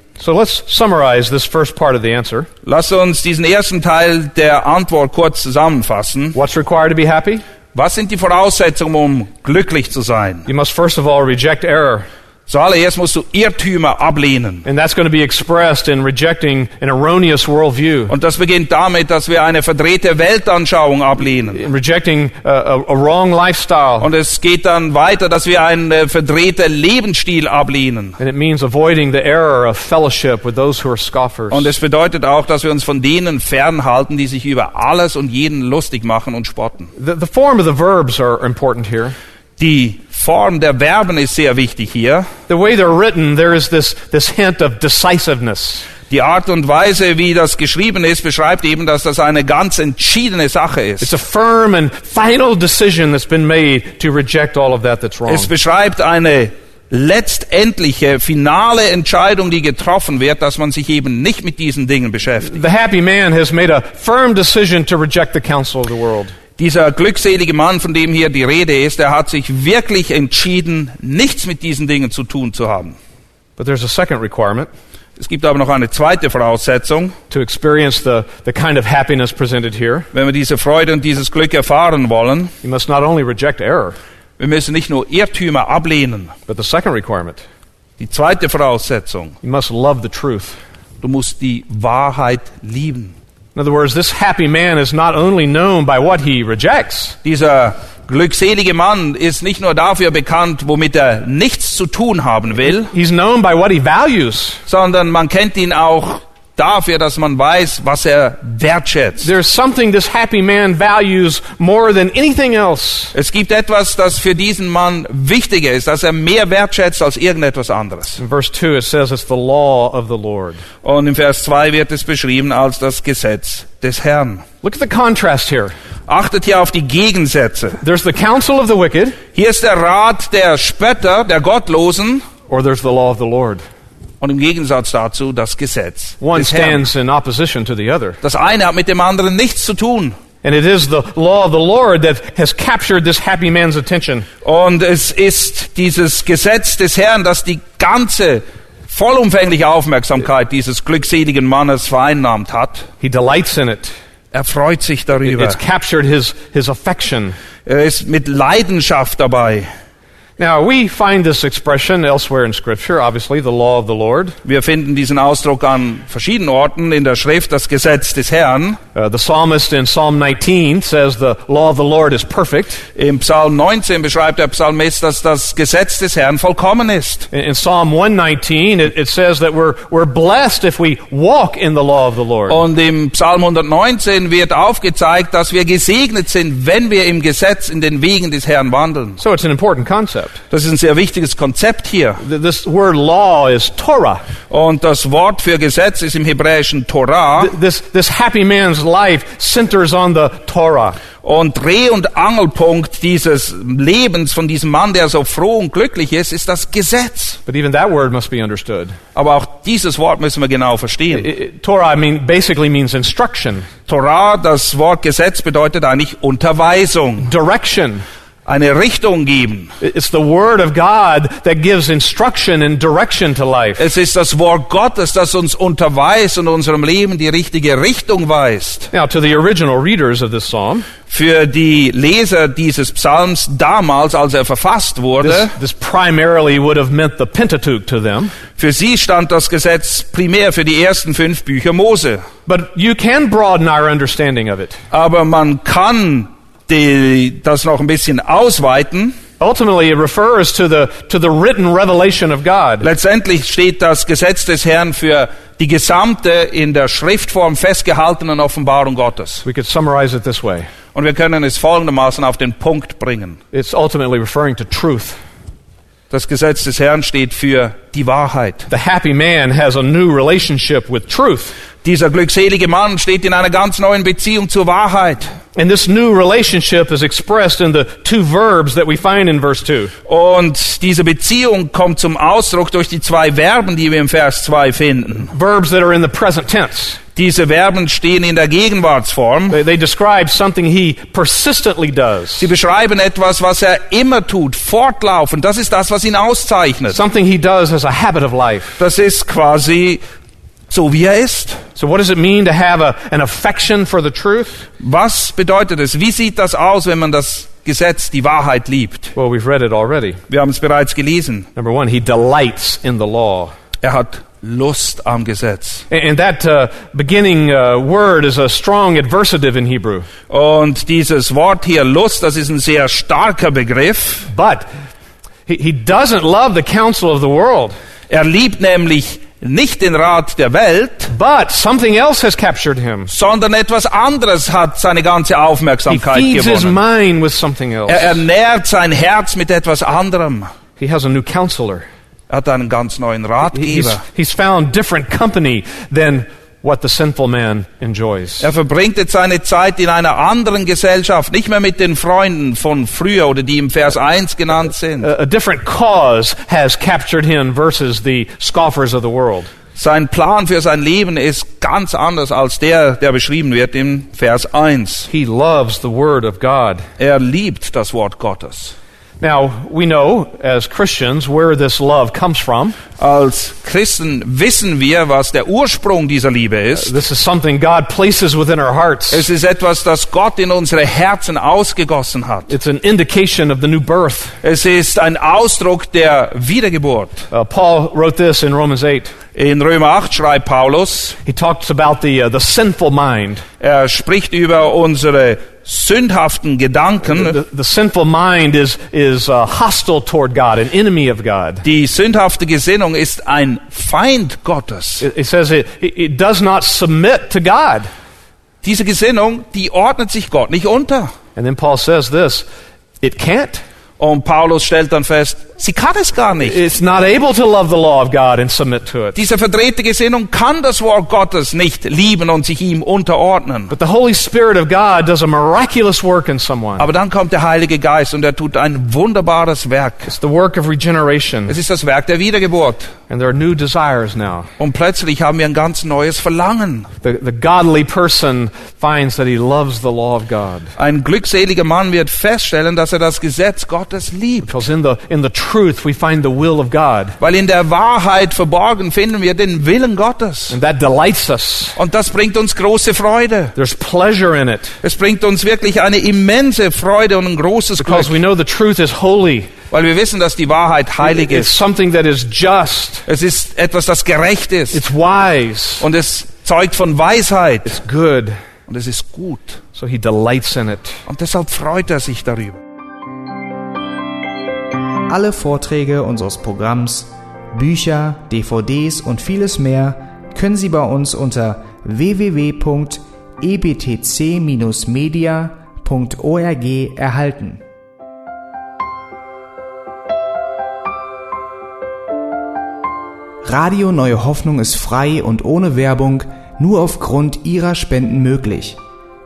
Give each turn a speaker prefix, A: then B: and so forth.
A: So let's summarize this first part of the answer.
B: Lass uns diesen ersten Teil der Antwort kurz zusammenfassen.
A: What's required to be happy?
B: Was sind die Voraussetzungen, um glücklich zu sein?
A: You must first of all reject error.
B: Zuallererst musst du Irrtümer ablehnen.
A: And that's going to be expressed in rejecting an erroneous worldview,
B: Und das beginnt damit, dass wir eine verdrehte Weltanschauung ablehnen.
A: in rejecting uh, a, a wrong lifestyle.
B: Und es geht dann weiter, dass wir einen äh, verdrehten Lebensstil ablehnen.
A: And it means avoiding the error of fellowship with those who are scoffers.
B: Und es bedeutet auch, dass wir uns von denen fernhalten, die sich über alles und jeden lustig machen und spotten.
A: The, the form of the verbs are important here.
B: Die Form der Verben ist sehr wichtig hier.
A: The way they're written, there is this, this hint of decisiveness.
B: Die Art und Weise, wie das geschrieben ist, beschreibt eben, dass das eine ganz entschiedene Sache
A: It's
B: ist.
A: a firm and final decision that's been made to reject all of that that's wrong.
B: Es beschreibt eine letztendliche, finale Entscheidung, die getroffen wird, dass man sich eben nicht mit diesen Dingen beschäftigt.
A: The happy man has made a firm decision to reject the counsel of the world.
B: Dieser glückselige Mann, von dem hier die Rede ist, der hat sich wirklich entschieden, nichts mit diesen Dingen zu tun zu haben.
A: But there's a second requirement
B: Es gibt aber noch eine zweite Voraussetzung.
A: to experience the, the kind of happiness presented here.
B: Wenn wir diese Freude und dieses Glück erfahren wollen,
A: You must not only reject error,
B: wir müssen nicht nur Irrtümer ablehnen.
A: but the second requirement,
B: Die zweite Voraussetzung,
A: you must love the truth.
B: du musst die Wahrheit lieben.
A: In other words, this happy man is not only known by what he rejects,
B: Dieser glückselige Mann ist nicht nur dafür bekannt, womit er nichts zu tun haben will,
A: he's known by what he values.
B: sondern man kennt ihn auch dafür, dass man weiß, was er wertschätzt.
A: There's something this happy man values more than anything else.
B: Es gibt etwas, das für diesen Mann wichtiger ist, dass er mehr wertschätzt als irgendetwas anderes.
A: In verse 2, it says it's the law of the Lord.
B: Und im Vers 2 wird es beschrieben als das Gesetz des Herrn.
A: Look at the contrast here.
B: Achtet hier auf die Gegensätze.
A: There's the counsel of the wicked,
B: Hier ist der Rat der Spötter, der Gottlosen
A: or there's the law of the Lord.
B: und im Gegensatz dazu das Gesetz
A: One
B: des Herrn.
A: stands in opposition to the other.
B: Das eine hat mit dem anderen nichts zu tun.
A: And it is the law of the Lord that has captured this happy man's attention.
B: Und es ist dieses Gesetz des Herrn, das die ganze vollumfängliche Aufmerksamkeit dieses glückseligen Mannes vereinnahmt hat.
A: He delights in it.
B: Er freut sich darüber.
A: It's captured his, his affection.
B: Er ist mit Leidenschaft dabei.
A: Now, we find this expression elsewhere in Scripture, obviously, the law of the Lord.
B: Wir finden diesen Ausdruck an verschiedenen Orten in der Schrift, das Gesetz des Herrn.
A: Uh, the psalmist in Psalm 19 says the law of the Lord is perfect.
B: Im Psalm 19 beschreibt der Psalmist, dass das Gesetz des Herrn vollkommen ist.
A: In, in Psalm 119, it, it says that we're, we're blessed if we walk in the law of the Lord.
B: Und im Psalm 119 wird aufgezeigt, dass wir gesegnet sind, wenn wir im Gesetz in den Wegen des Herrn wandeln.
A: So it's an important concept.
B: Das ist ein sehr wichtiges Konzept hier.
A: Th- This word law is Torah.
B: Und das Wort für Gesetz ist im Hebräischen Torah.
A: Th- This, this happy man's life centers on the Torah.
B: Und Dreh- und Angelpunkt dieses Lebens von diesem Mann, der so froh und glücklich ist, ist das Gesetz.
A: But even that word must be understood.
B: Aber auch dieses Wort müssen wir genau
A: I-
B: verstehen.
A: I- Torah, I mean, basically means instruction,
B: Torah, das Wort Gesetz bedeutet eigentlich Unterweisung,
A: direction.
B: eine Richtung geben.
A: I- It's the word of God that gives instruction and direction to life.
B: Es ist das Wort Gottes, das uns unterweist und unserem Leben die richtige Richtung weist.
A: Now, to the original readers of this psalm,
B: Für die Leser dieses Psalms damals, als er verfasst wurde,
A: this, this primarily would have meant the Pentateuch to them.
B: für sie stand das Gesetz primär für die ersten fünf Bücher Mose.
A: But you can broaden our understanding of it.
B: Aber man kann die, das noch ein bisschen ausweiten.
A: Ultimately, it refers to the, to the written revelation of God.
B: Letztendlich steht das Gesetz des Herrn für die gesamte in der Schriftform festgehaltenen Offenbarung Gottes.
A: We could summarize it this way
B: Und wir können es folgendermaßen auf den Punkt bringen.
A: it's ultimately referring to truth.
B: Das Gesetz des Herrn steht für die Wahrheit.
A: The happy man has a new relationship with truth.
B: Dieser glückselige Mann steht in einer ganz neuen Beziehung zur Wahrheit.
A: And this new relationship is expressed in the two verbs that we find in verse 2.
B: Und diese Beziehung kommt zum Ausdruck durch die zwei Verben, die wir im Vers 2 finden.
A: Verbs that are in the present tense.
B: Diese Verben stehen in der Gegenwartsform.
A: They, they describe something he persistently does,
B: Sie beschreiben etwas, was er immer tut, fortlaufend. Das ist das, was ihn auszeichnet.
A: something he does as a habit of life.
B: Das ist quasi so, wie er ist.
A: So, what does it mean to have a, an affection for the truth?
B: Was bedeutet es? Wie sieht das aus, wenn man das Gesetz, die Wahrheit liebt?
A: Well, we've read it already.
B: Wir haben es bereits gelesen.
A: Number one, he delights in the law.
B: Er hat Lust am Gesetz.
A: And and that uh, beginning uh, word is a strong adversative in Hebrew.
B: Und dieses Wort hier Lust, das ist ein sehr starker Begriff.
A: But he, he doesn't love the counsel of the world.
B: Er liebt nämlich nicht den Rat der Welt,
A: But something else has captured him.
B: sondern etwas anderes hat seine ganze
A: He
B: Aufmerksamkeit
A: feeds his
B: gewonnen.
A: mind with something else.
B: Er ernährt sein Herz mit etwas anderem.
A: He has a new counselor.
B: Er hat einen ganz neuen
A: He's,
B: Ratgeber.
A: he's found different company than what the sinful man enjoys.
B: Er verbringt jetzt seine Zeit in einer anderen Gesellschaft, nicht mehr mit den Freunden von früher oder die im Vers 1 genannt sind.
A: A, a different cause has captured him versus the scoffers of the world.
B: Sein Plan für sein Leben ist ganz anders als der, der beschrieben wird im Vers 1.
A: He loves the Word of God.
B: Er liebt das Wort Gottes.
A: Now, we know as Christians where this love comes from.
B: Als Christen wissen wir, was der Ursprung dieser Liebe ist.
A: This is something God places within our
B: Es
A: hearts.
B: ist etwas, das Gott in unsere Herzen ausgegossen hat.
A: It's an indication of the new birth.
B: Es ist ein Ausdruck der Wiedergeburt.
A: Uh, Paul wrote this in Romans 8.
B: In Römer 8 schreibt Paulus,
A: He talks about the, uh, the sinful mind.
B: er spricht über unsere sündhaften Gedanken.
A: The, the sinful mind is, is uh, hostile toward God, an enemy of God.
B: Die sündhafte Gesinnung ist ein Feind Gottes.
A: It, it says it, it it does not submit to God.
B: Diese Gesinnung, die ordnet sich Gott nicht unter.
A: And then Paul says this it can't.
B: Und Paulus stellt dann fest, sie kann es gar nicht.
A: It's not able to love the law of God and submit to it.
B: Diese verdrehte Gesinnung kann das Wort Gottes nicht lieben und sich ihm unterordnen.
A: But the Holy Spirit of God does a miraculous work in someone.
B: Aber dann kommt der Heilige Geist und er tut ein wunderbares Werk.
A: It's the work of regeneration,
B: Es ist das Werk der Wiedergeburt.
A: and there are new desires now.
B: Und plötzlich haben wir ein ganz neues Verlangen.
A: The, the godly person finds that he loves the law of God.
B: Ein glückseliger Mann wird feststellen, dass er das Gesetz Gottes liebt.
A: Because in the, in the truth, we find the will of God.
B: Weil in der Wahrheit verborgen finden wir den Willen Gottes.
A: And that delights us.
B: Und das bringt uns große Freude.
A: There's pleasure in it.
B: Es bringt uns wirklich eine immense Freude und ein großes
A: Because
B: Glück,
A: we know the truth is holy.
B: weil wir wissen, dass die Wahrheit heilig
A: It's
B: ist.
A: something that is just.
B: Es ist etwas, das gerecht ist.
A: It's wise.
B: Und es zeugt von Weisheit.
A: It's good.
B: Und es ist gut.
A: So he delights in it.
B: Und deshalb freut er sich darüber.
C: Alle Vorträge unseres Programms, Bücher, DVDs und vieles mehr können Sie bei uns unter e www.ebtc-media.org erhalten. Radio Neue Hoffnung ist frei und ohne Werbung nur aufgrund Ihrer Spenden möglich.